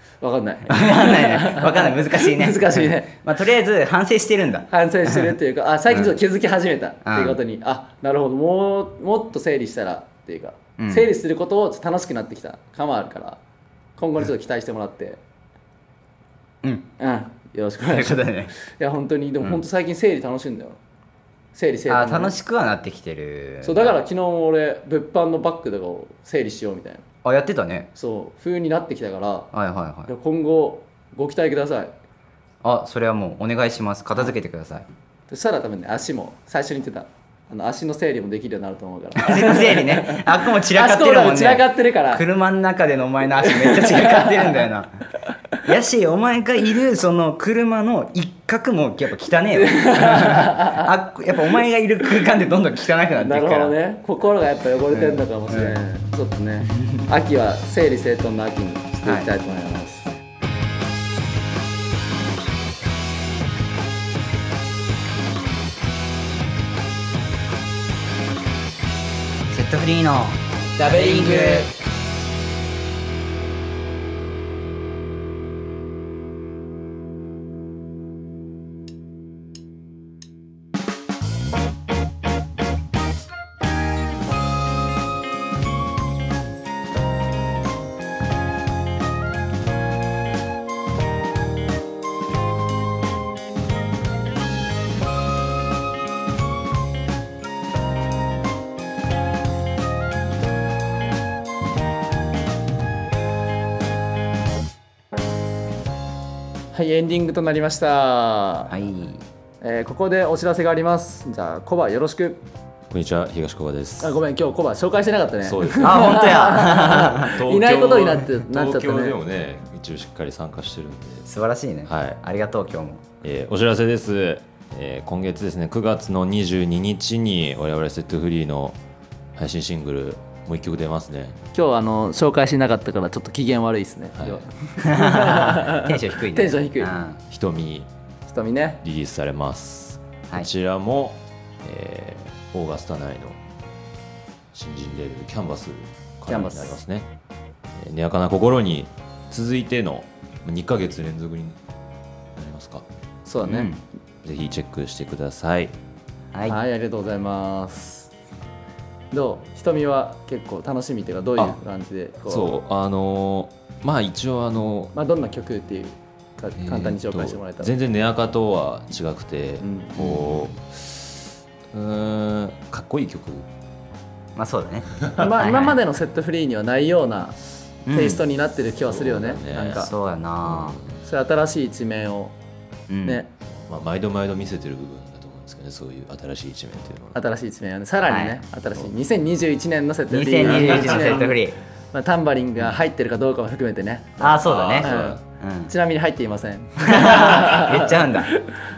分かんない分かんないね分かんない難しいね難しいね、まあ、とりあえず反省してるんだ反省してるっていう かあ最近ちょっと気づき始めたっていうことに、あなるほどもうもっと整理したらっていうか、うん整理することをちょっと楽しくなってきた感はあるから今後にちょっと期待してもらってうんうんよろしくおそう願いいうしこますとだね いや本当にでも本当最近整理楽しいんだよ整理整あ理ー楽しくはなってきてるそうだから昨日俺物販のバッグとかを整理しようみたいなあやってたねそう風になってきたからはいはいはいいや今後ご期待くださいあそれはもうお願いします片付けてくださいそしたら多分ね足も最初に言ってたあの足の整理もできるようになると思うから足の整理ね あっこも散らかあっそこてるだもよん散らかねってるから車の中でのお前の足めっちゃ散らかってるんだよ なやしお前がいるその車の一角もやっぱ汚 ねえよあっこやっぱお前がいる空間でどんどん汚くなっていくからなるほどね心がやっぱ汚れてるのかもしれない、うんちょっとね秋は整理整頓の秋にしていきたいと思います、セットフリーのダベリングはいエンディングとなりました、 はいえーここでお知らせがありますじゃあコバよろしくこんにちは、東小川です。あごめん今日コバ紹介してなかったねそ うですね。あ本当や東京いないことになってなっちゃったね東京でもね、一応しっかり参加してるんで。素晴らしいね、はいありがとう今日も えーお知らせです、えー今月ですね9月の22日に我々セットフリーの配信シングルもう1曲出ますね今日あの紹介しなかったからちょっと機嫌悪いですね、はいではテンション低いねテンション低いうんは「瞳瞳ね」リリースされます、いこちらも、えーオーガスタ内の新人レーベルキャンバスからになりますね「えー、にやかな心」に続いての2ヶ月連続になりますかそうだね、ぜひチェックしてくださいははいい、ありがとうございますどう瞳は結構楽しみっていうかどういう感じでこそうあのーまあ一応あのーまあ、どんな曲っていうかえー簡単に紹介してもらえたとら、全然ネアカとは違くて、んこううーんかっこいい曲まあそうだねまはいはあ、い今までのセットフリーにはないようなうんテイストになってる気はするよね、そうだねなんかそうやな、それ新しい一面をうんね、まあ、毎度毎度見せてる部分だと思うんですけどねそういう新しい一面っていうのは新しい一面をねさらにね、新しい2021年のセットフリー2021のセットフリーまあ、タンバリンが入ってるかどうかも含めてねあ あそうだねあーうんちなみに入っていません言っちゃうんだ